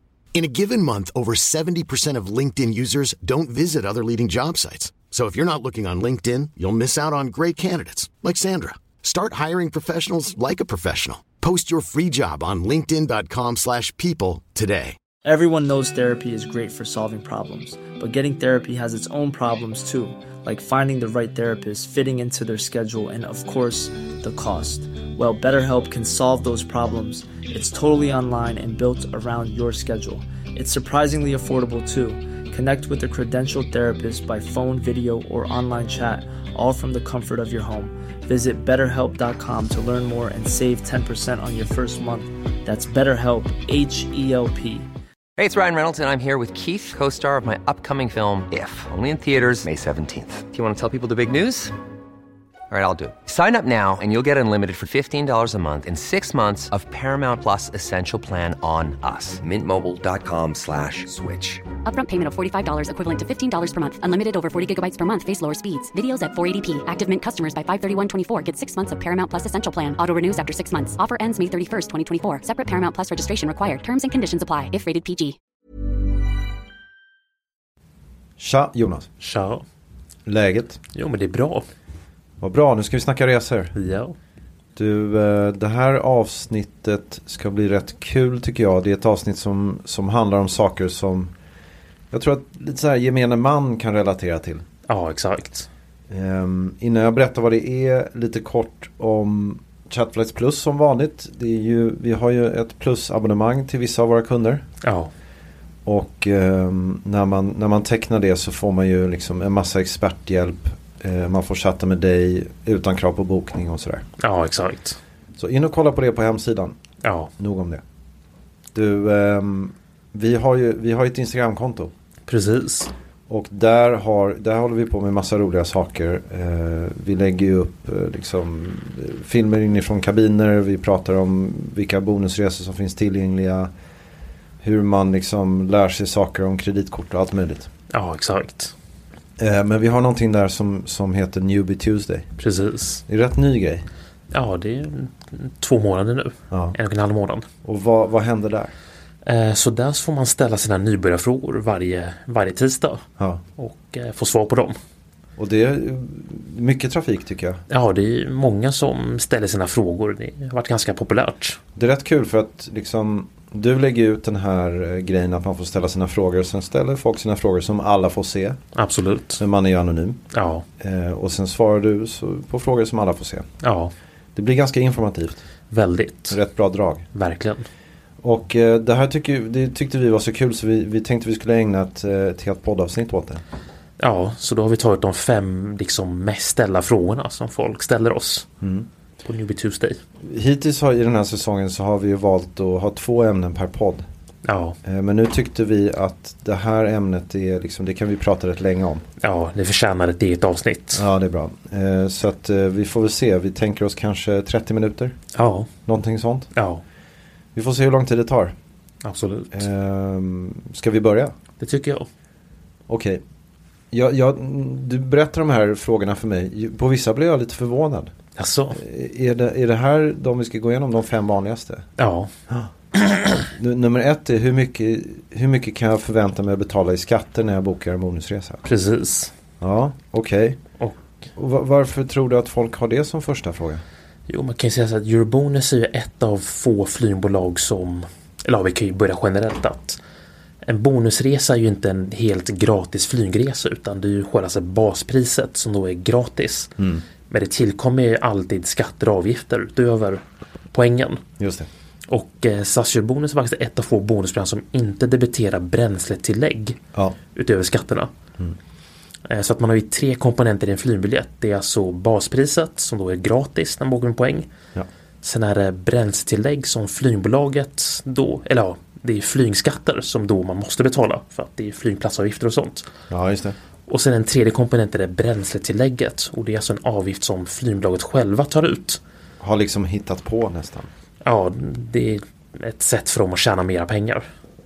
In a given month, over 70% of LinkedIn users don't visit other leading job sites. So if you're not looking on LinkedIn, you'll miss out on great candidates like Sandra. Start hiring professionals like a professional. Post your free job on linkedin.com/people slash people today. Everyone knows therapy is great for solving problems, but getting therapy has its own problems too, like finding the right therapist, fitting into their schedule, and of course, the cost. Well, BetterHelp can solve those problems. It's totally online and built around your schedule. It's surprisingly affordable too. Connect with a credentialed therapist by phone, video, or online chat, all from the comfort of your home. Visit betterhelp.com to learn more and save 10% on your first month. That's BetterHelp, H E L P. Hey, it's Ryan Reynolds, and I'm here with Keith, co star of my upcoming film, If, only in theaters, May 17th. Do you want to tell people the big news? All right, I'll do it. Sign up now and you'll get unlimited for $15 a month in six months of Paramount Plus Essential Plan on us. Mintmobile.com slash switch. Upfront payment of $45 equivalent to $15 per month. Unlimited over 40 gigabytes per month. Face lower speeds. Videos at 480p. Active Mint customers by 531.24 get six months of Paramount Plus Essential Plan. Auto renews after six months. Offer ends May 31st, 2024. Separate Paramount Plus registration required. Terms and conditions apply if rated PG. Tja Jonas, Tja. läget? Jo men det är bra. Vad bra, nu ska vi snacka resor. Ja. Du, eh, det här avsnittet ska bli rätt kul tycker jag. Det är ett avsnitt som, som handlar om saker som jag tror att lite så här gemene man kan relatera till. Ja exakt. Ehm, innan jag berättar vad det är, lite kort om Chatflights Plus som vanligt. Det är ju, vi har ju ett plusabonnemang till vissa av våra kunder. Ja. Och ehm, när, man, när man tecknar det så får man ju liksom en massa experthjälp. Eh, man får chatta med dig utan krav på bokning och sådär. Ja exakt. Så in och kolla på det på hemsidan. Ja Nog om det. Du, ehm, vi har ju vi har ju ett Instagramkonto. precis. Och där, har, där håller vi på med massa roliga saker. Eh, vi lägger ju upp eh, liksom, eh, filmer inifrån kabiner. Vi pratar om vilka bonusresor som finns tillgängliga. Hur man liksom lär sig saker om kreditkort och allt möjligt. Ja exakt. Eh, men vi har någonting där som, som heter Newbie Tuesday. Precis. Det är en rätt ny grej. Ja det är mm, två månader nu. Ja. En och en halv månad. Och vad, vad händer där? Eh, Så där så får man ställa sina nybörjarfrågor varje, varje tisdag. Ja. Och eh, få svar på dem. Och det är eh, mycket trafik tycker jag. Ja det är många som ställer sina frågor. Det har varit ganska populärt. Det är rätt kul för att liksom, du lägger ut den här eh, grejen att man får ställa sina frågor. Sen ställer folk sina frågor som alla får se. Absolut. Men man är ju anonym. Ja. Eh, och sen svarar du så, på frågor som alla får se. Ja. Det blir ganska informativt. Väldigt. Rätt bra drag. Verkligen. Och eh, det här tycker, det tyckte vi var så kul så vi, vi tänkte vi skulle ägna ett, eh, ett helt poddavsnitt åt det. Ja, så då har vi tagit de fem liksom mest ställda frågorna som folk ställer oss. På Newbie Tuesday. Hittills har, i den här säsongen så har vi ju valt att ha två ämnen per podd. Ja, Eh, men nu tyckte vi att det här ämnet är liksom, det kan vi prata rätt länge om. ja det förtjänar ett eget avsnitt. Ja. Ja, det är bra. Eh, Så att eh, vi får väl se. Vi tänker oss kanske 30 minuter. ja, Någonting sånt. Vi får se hur lång tid det tar. absolut. Ehm, Ska vi börja? Det tycker jag. Okej. Jag, jag, du berättar de här frågorna för mig. På vissa blev jag lite förvånad. Alltså, Eh, Är det, är det här de vi ska gå igenom, de fem vanligaste? ja, Nu- Nummer ett är hur mycket, hur mycket kan jag förvänta mig att betala i skatter när jag bokar en bonusresa? precis. Ja, okej. Och- Och va- varför tror du att folk har det som första fråga? Jo, man kan ju säga så att Eurobonus är ju ett av få flygbolag som, eller ja, vi kan ju börja generellt att en bonusresa är ju inte en helt gratis flygresa utan det är ju själva baspriset som då är gratis. Men det tillkommer ju alltid skatter och avgifter utöver poängen. Just det. Och eh, SAS Eurobonus är faktiskt ett av få bonusprogram som inte debiterar bränsletillägg Ja, utöver skatterna. Eh, Så att man har ju tre komponenter i en flygbiljett. Det är alltså baspriset som då är gratis när man åker med poäng. Ja. Sen är det bränsletillägg som flygbolaget då, eller ja, det är flygskatter som då man måste betala för att det är flygplatsavgifter och sånt. ja just det. Och sen den tredje komponenten är bränsletillägget och det är alltså en avgift som flygbolaget själva tar ut. Har liksom hittat på nästan. Ja, det är ett sätt för dem att tjäna mera pengar.